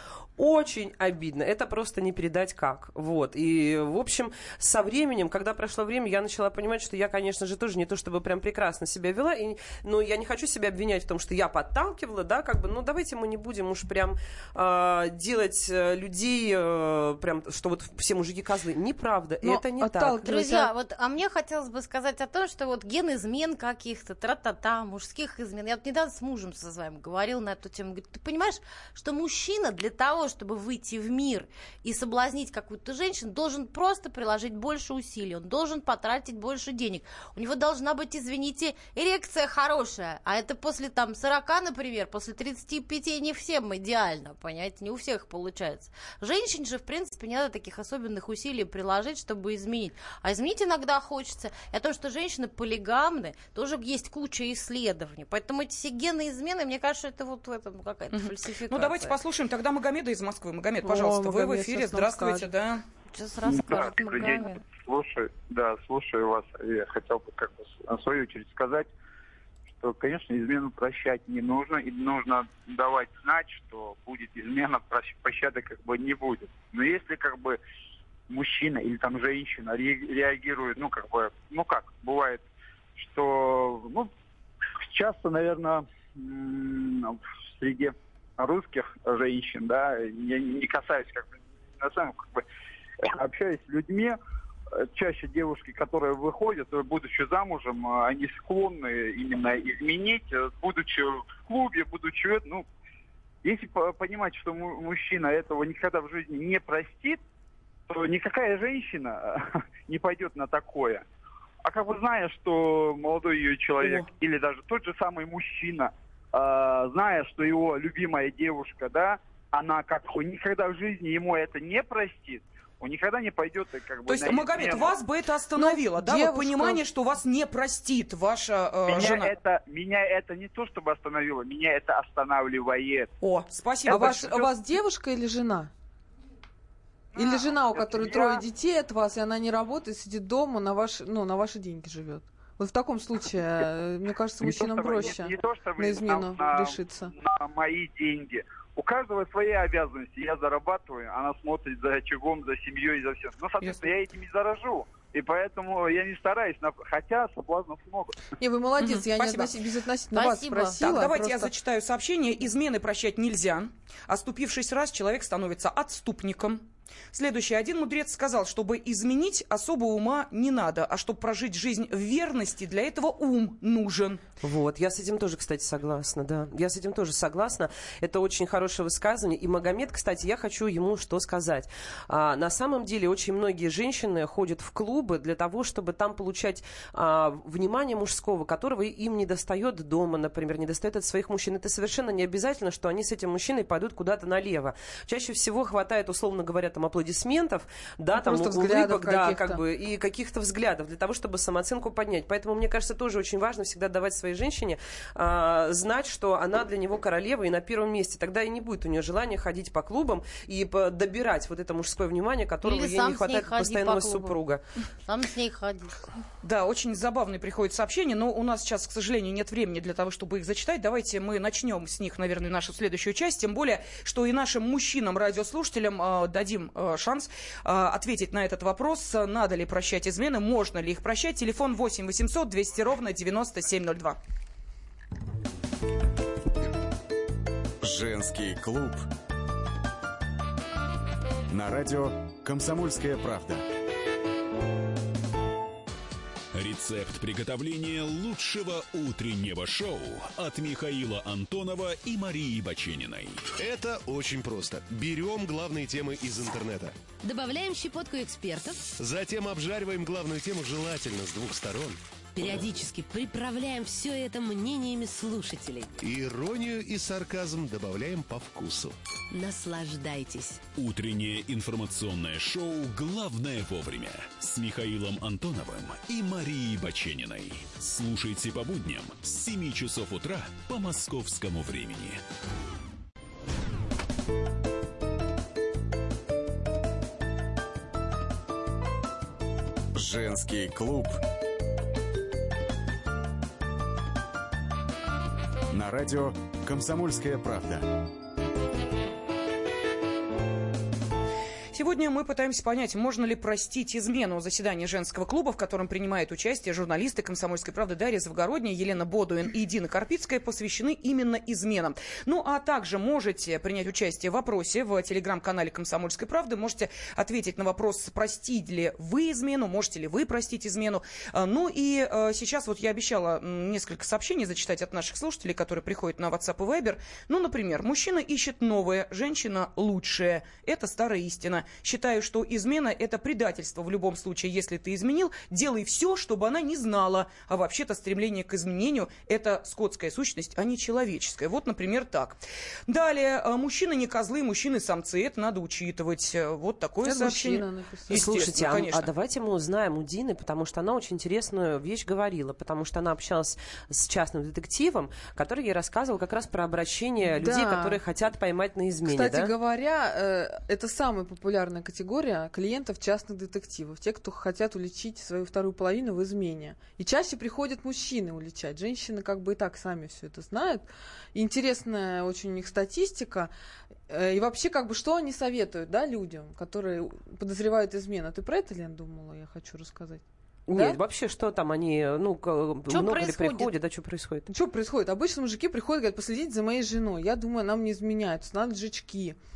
очень обидно. Это просто не передать как. Вот. И, в общем, со временем, когда прошло время, я начала понимать, что я, конечно же, тоже не то чтобы прям прекрасно себя вела, и, но я не хочу себя обвинять в том, что я подталкивала, да, как бы, ну, давайте мы не будем уж прям э, делать людей, э, прям, что вот все мужики козлы. Неправда, Но это не так. Друзья, вот, а мне хотелось бы сказать о том, что вот ген измен каких-то, тра-та-та, мужских измен. Я вот недавно с мужем со своим говорил на эту тему. Говорит, ты понимаешь, что мужчина для того, чтобы выйти в мир и соблазнить какую-то женщину, должен просто приложить больше усилий, он должен потратить больше денег. У него должна быть, извините, эрекция хорошая, а это после там 40, например, после 35 не всем идеально, понимаете, не у всех получается. Женщине же, в принципе, не надо таких особенных усилий приложить, чтобы изменить. А изменить иногда хочется. И о том, что женщины полигамны, тоже есть куча исследований. Поэтому эти все генные измены, мне кажется, это вот в этом какая-то фальсификация. Ну, давайте послушаем тогда Магомеда из Москвы. Магомед, О, пожалуйста, вы в Магомед эфире. Здравствуйте, скажет. да. Сейчас Да, расскажет добрый день. Магомед. Слушаю, да, слушаю вас. Я хотел бы как бы в свою очередь сказать, что, конечно, измену прощать не нужно, и нужно давать знать, что будет измена, пощады как бы не будет. Но если как бы мужчина или там женщина ре- реагирует, ну как бы, ну как, бывает, что, ну, часто, наверное, в среде русских женщин, да, я не касаюсь как бы, на самом как бы, общаюсь с людьми, чаще девушки, которые выходят, будучи замужем, они склонны именно изменить, будучи в клубе, будучи, ну, если по- понимать, что му- мужчина этого никогда в жизни не простит, то никакая женщина не пойдет на такое. А как бы зная, что молодой ее человек О. или даже тот же самый мужчина, э, зная, что его любимая девушка, да, она как бы никогда в жизни ему это не простит, он никогда не пойдет э, как бы То есть, Магомед, вас бы это остановило, Ну, да? Вот девушка- понимание, что вас не простит ваша э, меня жена. это, меня это не то чтобы остановило, меня это останавливает. О, спасибо А ваш, большое. у вас девушка или жена? Или А, жена, у которой я. трое детей от вас, и она не работает, сидит дома, на ваши, ну, на ваши деньги живет. Вот в таком случае, э, мне кажется, Не то, мужчинам проще не- не то, чтобы на измену на- решиться. на мои деньги. У каждого свои обязанности. Я зарабатываю, она смотрит за очагом, за семьей, за всем. Ну, соответственно, я этим и заражу. И поэтому я не стараюсь, на- хотя соблазнов много. Не, вы молодец, Мгм, я не спасибо. относи- безотносительно вас Спасибо. спросила. Так, давайте я просто- зачитаю сообщение. Измены прощать нельзя. Оступившись раз, человек становится отступником. Следующий. Один мудрец сказал, чтобы изменить особо ума не надо, а чтобы прожить жизнь в верности, для этого ум нужен. Вот, я с этим тоже, кстати, согласна, да. Я с этим тоже согласна. Это очень хорошее высказывание. И Магомед, кстати, я хочу ему что сказать. А, на самом деле, очень многие женщины ходят в клубы для того, чтобы там получать а, внимание мужского, которого им не достает дома, например, не достает от своих мужчин. Это совершенно не обязательно, что они с этим мужчиной пойдут куда-то налево. Чаще всего хватает, условно говоря, там аплодисментов, да, Ну, там просто улыбок, взглядов да, как бы, и каких-то взглядов для того, чтобы самооценку поднять. Поэтому, мне кажется, тоже очень важно всегда давать своей женщине а, знать, что она для него королева и на первом месте. Тогда и не будет у нее желания ходить по клубам и добирать вот это мужское внимание, которого Или ей не хватает ходи постоянного по супруга. Сам с ней ходить. Да, очень забавные приходят сообщения, но у нас сейчас, к сожалению, нет времени для того, чтобы их зачитать. Давайте мы начнем с них, наверное, нашу следующую часть. Тем более, что и нашим мужчинам, радиослушателям э, дадим э, шанс э, ответить на этот вопрос. Надо ли прощать измены, можно ли их прощать? Телефон 8 800 200 ровно 9702. Женский клуб. На радио «Комсомольская правда». Рецепт приготовления лучшего утреннего шоу от Михаила Антонова и Марии Бачениной. Это очень просто. Берем главные темы из интернета. Добавляем щепотку экспертов, Затем обжариваем главную тему желательно с двух сторон. Периодически приправляем все это мнениями слушателей. Иронию и сарказм добавляем по вкусу. Наслаждайтесь. Утреннее информационное шоу «Главное вовремя» с Михаилом Антоновым и Марией Бачениной. Слушайте по будням с 7 часов утра по московскому времени. Женский клуб. На радио «Комсомольская правда». Сегодня мы пытаемся понять, можно ли простить измену заседания женского клуба, в котором принимают участие журналисты «Комсомольской правды» Дарья Завгородняя, Елена Бодуин и Дина Карпицкая, посвящены именно изменам. Ну, а также можете принять участие в вопросе в телеграм-канале «Комсомольской правды». Можете ответить на вопрос, простите ли вы измену, можете ли вы простить измену. А, Ну и э, сейчас вот я обещала несколько сообщений зачитать от наших слушателей, которые приходят на WhatsApp и Viber. Ну, например, мужчина ищет новое, женщина лучшее. Это старая истина. Считаю, что измена – это предательство в любом случае. Если ты изменил, делай все, чтобы она не знала. А вообще-то стремление к изменению – это скотская сущность, а не человеческая. Вот, например, так. Далее. э, Мужчины не козлы, мужчины самцы. Это надо учитывать. Э, Вот такое Это сообщение. Слушайте, а, конечно. а давайте мы узнаем у Дины, потому что она очень интересную вещь говорила, потому что она общалась с частным детективом, который ей рассказывал как раз про обращение людей, Да. которые хотят поймать на измене. Кстати да? говоря, э, это самая популярная категория клиентов частных детективов. Те, кто хотят уличить свою вторую половину в измене. И чаще приходят мужчины уличать. Женщины как бы и так сами все это знают. И интересная очень у них статистика. Э, И вообще, как бы, что они советуют, да, людям, которые подозревают измену? Ты про это, Лен, думала, я хочу рассказать? Нет, Да? вообще, что там они, ну, к- много ли происходит? приходит, да, что происходит? Что происходит? Обычно мужики приходят, говорят, последите за моей женой. Я думаю, нам не изменяют. Надо жечки